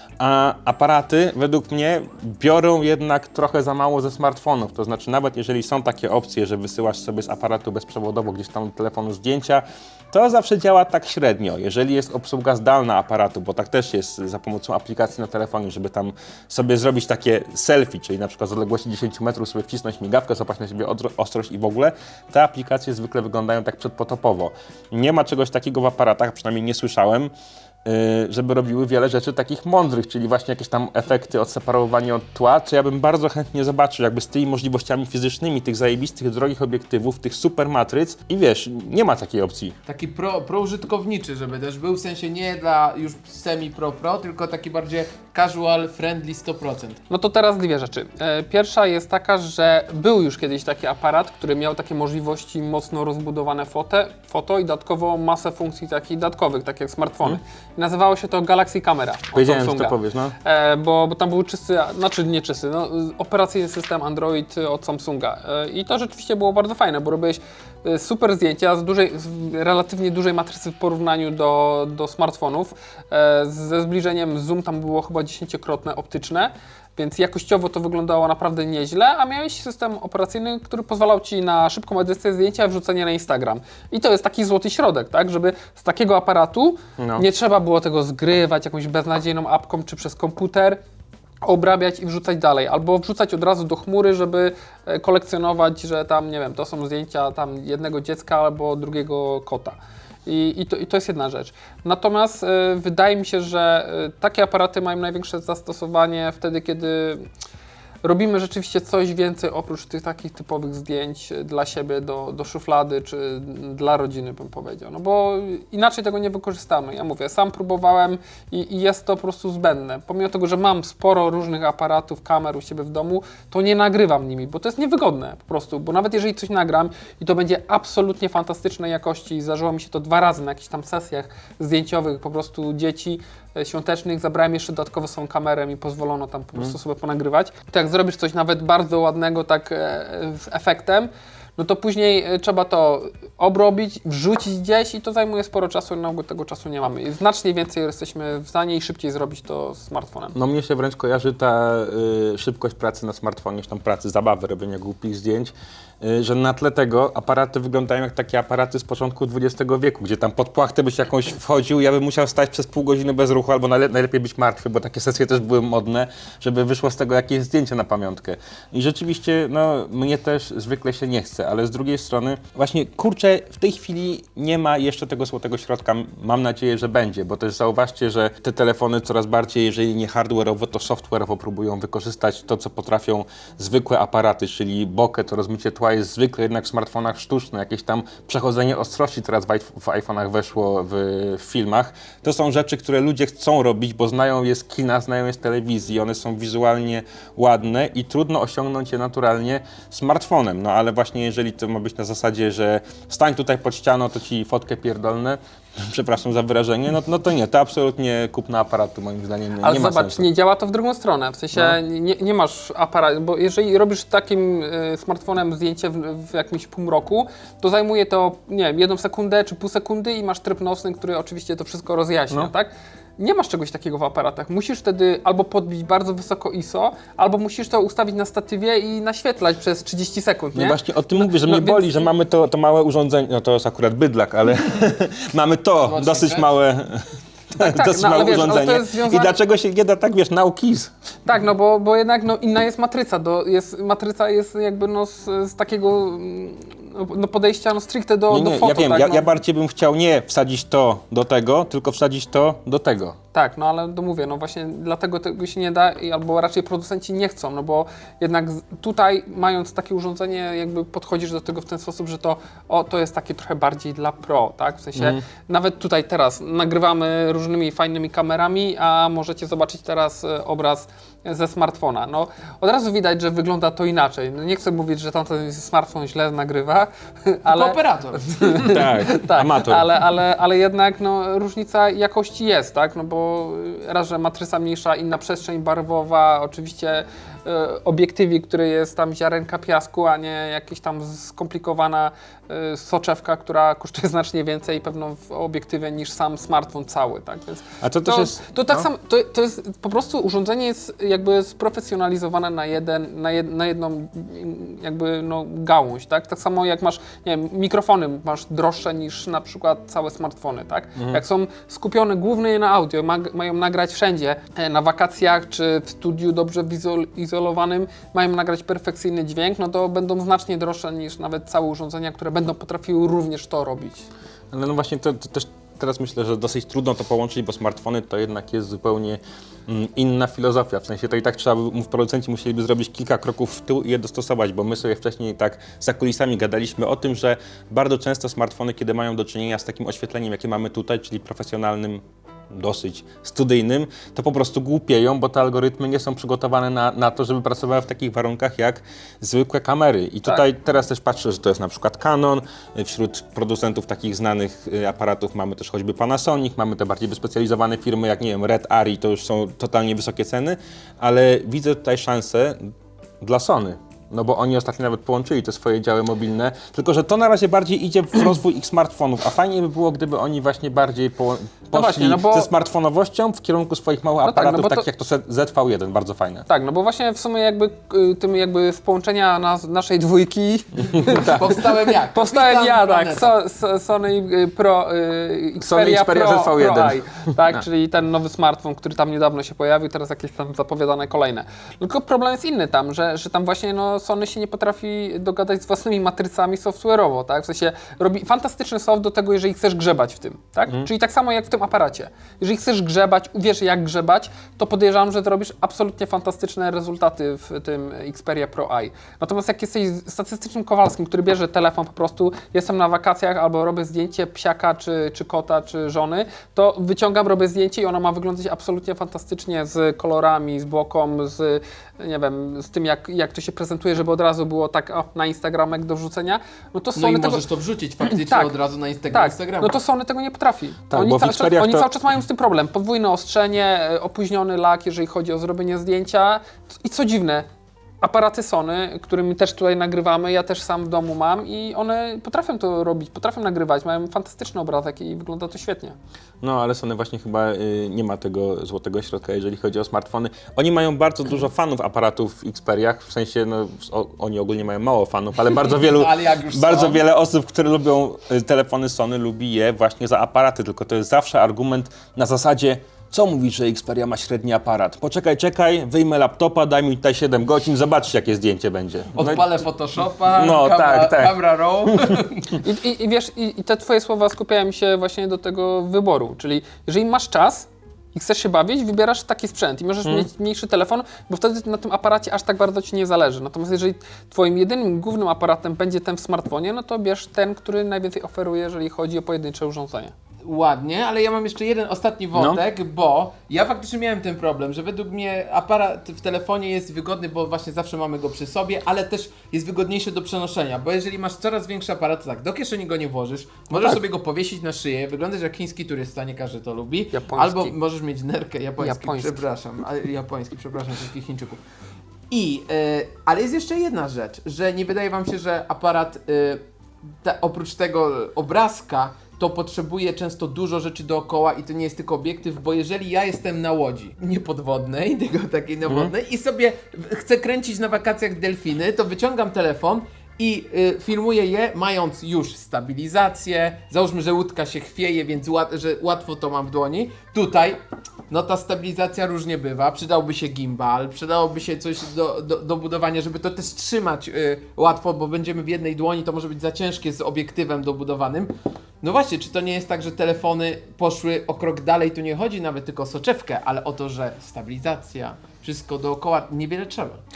A aparaty według mnie biorą jednak trochę za mało ze smartfonów. To znaczy, nawet jeżeli są takie opcje, że wysyłasz sobie z aparatu bezprzewodowo gdzieś tam telefonu zdjęcia, to zawsze działa tak średnio. Jeżeli jest obsługa zdalna aparatu, bo tak też jest za pomocą aplikacji na telefonie, żeby tam sobie zrobić takie selfie, czyli na przykład z odległości 10 metrów sobie wcisnąć migawkę, złapać na siebie ostrość i w ogóle, te aplikacje zwykle wyglądają tak przedpotopowo. Nie ma czegoś takiego w aparatach, przynajmniej nie słyszałem, żeby robiły wiele rzeczy takich mądrych, czyli właśnie jakieś tam efekty odseparowania od tła, co ja bym bardzo chętnie zobaczył, jakby z tymi możliwościami fizycznymi, tych zajebistych, drogich obiektywów, tych super matryc i wiesz, nie ma takiej opcji. Taki pro, pro-użytkowniczy, żeby też był, w sensie nie dla już semi-pro-pro, tylko taki bardziej casual, friendly 100%. No to teraz dwie rzeczy. E, Pierwsza jest taka, że był już kiedyś taki aparat, który miał takie możliwości mocno rozbudowane foto, foto i dodatkowo masę funkcji takich dodatkowych, tak jak smartfony. Nazywało się to Galaxy Camera od Wiedziałem, że Samsunga. to powiesz, no. E, bo, bo tam był czysty, znaczy nie czysty, no, operacyjny system Android od Samsunga. E, I to rzeczywiście było bardzo fajne, bo robiłeś e, super zdjęcia z, dużej, z relatywnie dużej matrycy w porównaniu do, do smartfonów. E, ze zbliżeniem zoom tam było chyba dziesięciokrotne optyczne. Więc jakościowo to wyglądało naprawdę nieźle, a miałeś system operacyjny, który pozwalał Ci na szybką edycję zdjęcia i wrzucenie na Instagram. I to jest taki złoty środek, tak? Żeby z takiego aparatu No. nie trzeba było tego zgrywać jakąś beznadziejną apką czy przez komputer, obrabiać i wrzucać dalej, albo wrzucać od razu do chmury, żeby e, kolekcjonować, że tam, nie wiem, to są zdjęcia tam jednego dziecka albo drugiego kota. I, i, to, I to jest jedna rzecz. Natomiast e, wydaje mi się, że e, takie aparaty mają największe zastosowanie wtedy, kiedy robimy rzeczywiście coś więcej oprócz tych takich typowych zdjęć dla siebie do, do szuflady czy dla rodziny, bym powiedział. No bo inaczej tego nie wykorzystamy. Ja mówię, sam próbowałem i, i jest to po prostu zbędne. Pomimo tego, że mam sporo różnych aparatów, kamer u siebie w domu, to nie nagrywam nimi, bo to jest niewygodne po prostu. Bo nawet jeżeli coś nagram i to będzie absolutnie fantastycznej jakości, zdarzyło mi się to dwa razy na jakichś tam sesjach zdjęciowych po prostu dzieci świątecznych, zabrałem jeszcze dodatkowo swoją kamerę i pozwolono tam po prostu sobie ponagrywać. To jak zrobisz coś nawet bardzo ładnego tak e, z efektem, no to później e, trzeba to obrobić, wrzucić gdzieś i to zajmuje sporo czasu, no bo tego czasu nie mamy. Znacznie więcej jesteśmy w stanie i szybciej zrobić to z smartfonem. No mnie się wręcz kojarzy ta y, szybkość pracy na smartfonie, czy tam pracy, zabawy, robienia głupich zdjęć że na tle tego aparaty wyglądają jak takie aparaty z początku XX wieku, gdzie tam pod płachtę byś jakąś wchodził, ja bym musiał stać przez pół godziny bez ruchu, albo najle- najlepiej być martwy, bo takie sesje też były modne, żeby wyszło z tego jakieś zdjęcie na pamiątkę. I rzeczywiście, no, mnie też zwykle się nie chce, ale z drugiej strony, właśnie, kurczę, w tej chwili nie ma jeszcze tego złotego środka. Mam nadzieję, że będzie, bo też zauważcie, że te telefony coraz bardziej, jeżeli nie hardware'owo, to software'owo próbują wykorzystać to, co potrafią zwykłe aparaty, czyli bokeh, to rozmycie tła jest zwykle jednak w smartfonach sztuczne, jakieś tam przechodzenie ostrości teraz w, w iPhone'ach weszło w, w filmach. To są rzeczy, które ludzie chcą robić, bo znają je z kina, znają je z telewizji, one są wizualnie ładne i trudno osiągnąć je naturalnie smartfonem. No ale właśnie jeżeli to ma być na zasadzie, że stań tutaj pod ścianą, to ci fotkę pierdolne, przepraszam za wyrażenie, no, no to nie, to absolutnie kupna aparatu moim zdaniem nie, Ale nie ma zobacz, sensu. nie działa to w drugą stronę. W sensie No. nie, nie masz aparatu, bo jeżeli robisz takim y, smartfonem zdjęcie w, w jakimś półmroku, to zajmuje to, nie wiem, jedną sekundę czy pół sekundy i masz tryb nocny, który oczywiście to wszystko rozjaśnia, No. tak? Nie masz czegoś takiego w aparatach. Musisz wtedy albo podbić bardzo wysoko ISO, albo musisz to ustawić na statywie i naświetlać przez 30 sekund, No nie? właśnie o tym mówię, że no mnie więc- boli, że mamy to, to małe urządzenie, no to jest akurat bydlak, ale mamy to dosyć kręć. małe, tak, dosyć no, małe wiesz, ale to urządzenie. jest związane- I dlaczego się nie da tak, wiesz, keys? Tak, no bo, bo jednak no, inna jest matryca. Do, jest, matryca jest jakby no, z, z takiego mm, no, podejścia no, stricte do, Nie, do nie, foto. ja wiem, tak, ja, no. ja bardziej bym chciał nie wsadzić to do tego, tylko wsadzić to do tego. Tak, no ale to mówię, no właśnie dlatego tego się nie da, albo raczej producenci nie chcą, no bo jednak tutaj mając takie urządzenie, jakby podchodzisz do tego w ten sposób, że to, o, to jest takie trochę bardziej dla pro, tak? W sensie Mhm. nawet tutaj teraz nagrywamy różnymi fajnymi kamerami, a możecie zobaczyć teraz e, obraz ze smartfona. No od razu widać, że wygląda to inaczej. No, nie chcę mówić, że tamten smartfon źle nagrywa, Ale... ale... operator. Tak, Tak, amator. ale, ale, ale jednak no, różnica jakości jest, tak? No bo y, raz, że matryca mniejsza, inna przestrzeń barwowa, oczywiście y, obiektywi, który jest tam ziarenka piasku, a nie jakaś tam skomplikowana y, soczewka, która kosztuje znacznie więcej pewno w obiektywie niż sam smartfon cały, tak? Więc A to też to, jest... to tak no. samo, to, to jest po prostu urządzenie jest jakby sprofesjonalizowane na, jeden, na, jed, na jedną jakby no, gałąź, tak? Tak samo jak masz, nie wiem, mikrofony masz droższe niż na przykład całe smartfony, tak? Mhm. Jak są skupione głównie na audio, mają nagrać wszędzie, e, na wakacjach czy w studiu dobrze izolowanym, mają nagrać perfekcyjny dźwięk, no to będą znacznie droższe niż nawet całe urządzenia, które będą potrafiły również to robić. Ale no właśnie to, to też teraz myślę, że dosyć trudno to połączyć, bo smartfony to jednak jest zupełnie mm, inna filozofia. W sensie to i tak trzeba, producenci musieliby zrobić kilka kroków w tył i je dostosować, bo my sobie wcześniej tak za kulisami gadaliśmy o tym, że bardzo często smartfony, kiedy mają do czynienia z takim oświetleniem, jakie mamy tutaj, czyli profesjonalnym dosyć studyjnym, to po prostu głupieją, bo te algorytmy nie są przygotowane na, na to, żeby pracowały w takich warunkach jak zwykłe kamery. I tutaj teraz też patrzę, że to jest na przykład Canon, wśród producentów takich znanych y, aparatów mamy też choćby Panasonic, mamy te bardziej wyspecjalizowane firmy jak, nie wiem, Red Ari, to już są totalnie wysokie ceny, ale widzę tutaj szansę dla Sony. No bo oni ostatnio nawet połączyli te swoje działy mobilne, tylko że to na razie bardziej idzie w rozwój ich smartfonów, a fajnie by było, gdyby oni właśnie bardziej po, poszli właśnie, no bo- ze smartfonowością w kierunku swoich małych tak, no aparatów, bo to- takich jak to ZV1, bardzo fajne. Tak, no bo właśnie w sumie jakby y, tym jakby w połączenia nas, naszej dwójki Powstałem jak? powstałem ja, tak, so, so, Sony y, Pro, y, Xperia, Xperia Pro, ZV1. Pro i, tak, czyli ten nowy smartfon, który tam niedawno się pojawił, teraz jakieś tam zapowiadane kolejne. Tylko problem jest inny tam, że, że tam właśnie no, Sony się nie potrafi dogadać z własnymi matrycami software'owo, tak, w sensie robi fantastyczny soft do tego, jeżeli chcesz grzebać w tym, tak, czyli tak samo jak w tym aparacie. Jeżeli chcesz grzebać, uwierz jak grzebać, to podejrzewam, że zrobisz absolutnie fantastyczne rezultaty w tym Xperia Pro i. Natomiast jak jesteś statystycznym Kowalskim, który bierze telefon po prostu, jestem na wakacjach albo robię zdjęcie psiaka, czy, czy kota, czy żony, to wyciągam, robię zdjęcie i ono ma wyglądać absolutnie fantastycznie z kolorami, z boką, z nie wiem, z tym jak, jak to się prezentuje, żeby od razu było tak o, na Instagramek do wrzucenia, no to No Sony i tego... możesz to wrzucić faktycznie Tak. od razu na Insta- Tak, Instagrama. no to Sony tego nie potrafi. Tak, oni cały, czas, Xperiach oni to- cały czas mają z tym problem. Podwójne ostrzenie, e, opóźniony lak, jeżeli chodzi o zrobienie zdjęcia. I co dziwne, aparaty Sony, którymi też tutaj nagrywamy, ja też sam w domu mam i one potrafią to robić, potrafią nagrywać, mają fantastyczny obrazek i wygląda to świetnie. No, ale Sony właśnie chyba y, nie ma tego złotego środka, jeżeli chodzi o smartfony. Oni mają bardzo dużo fanów aparatów w Xperiach, w sensie, no, o, oni ogólnie mają mało fanów, ale bardzo wielu, Ale jak już bardzo są. wiele osób, które lubią y, telefony Sony, lubi je właśnie za aparaty, tylko to jest zawsze argument na zasadzie co mówisz, że Xperia ma średni aparat? Poczekaj, czekaj, wyjmę laptopa, daj mi tutaj 7 godzin, zobaczcie jakie zdjęcie będzie. No Odpalę Photoshopa, No, kamera, tak, tak. kamera row. I, i, i wiesz, i, i te twoje słowa skupiają się właśnie do tego wyboru, czyli jeżeli masz czas i chcesz się bawić, wybierasz taki sprzęt i możesz mieć mniejszy telefon, bo wtedy na tym aparacie aż tak bardzo ci nie zależy. Natomiast jeżeli twoim jedynym głównym aparatem będzie ten w smartfonie, no to bierz ten, który najwięcej oferuje, jeżeli chodzi o pojedyncze urządzenie. Ładnie, ale ja mam jeszcze jeden ostatni wątek, bo ja faktycznie miałem ten problem, że według mnie aparat w telefonie jest wygodny, bo właśnie zawsze mamy go przy sobie, ale też jest wygodniejszy do przenoszenia, bo jeżeli masz coraz większy aparat, to tak, do kieszeni go nie włożysz, możesz tak. sobie go powiesić na szyję, wyglądasz jak chiński turysta, nie każdy to lubi, Japoński. albo możesz mieć nerkę japoński, Japoński. przepraszam, a, japoński, przepraszam wszystkich Chińczyków. I, e, ale jest jeszcze jedna rzecz, że nie wydaje wam się, że aparat e, te, oprócz tego obrazka, to potrzebuje często dużo rzeczy dookoła i to nie jest tylko obiektyw, bo jeżeli ja jestem na łodzi niepodwodnej, tylko takiej nawodnej i sobie chcę kręcić na wakacjach delfiny, to wyciągam telefon i y, filmuję je mając już stabilizację, załóżmy, że łódka się chwieje, więc łat, że łatwo to mam w dłoni. Tutaj no ta stabilizacja różnie bywa, przydałby się gimbal, przydałoby się coś do, do, do budowania, żeby to też trzymać y, łatwo, bo będziemy w jednej dłoni, to może być za ciężkie z obiektywem dobudowanym. No właśnie, czy to nie jest tak, że telefony poszły o krok dalej, tu nie chodzi nawet tylko o soczewkę, ale o to, że stabilizacja, wszystko dookoła, niewiele trzeba.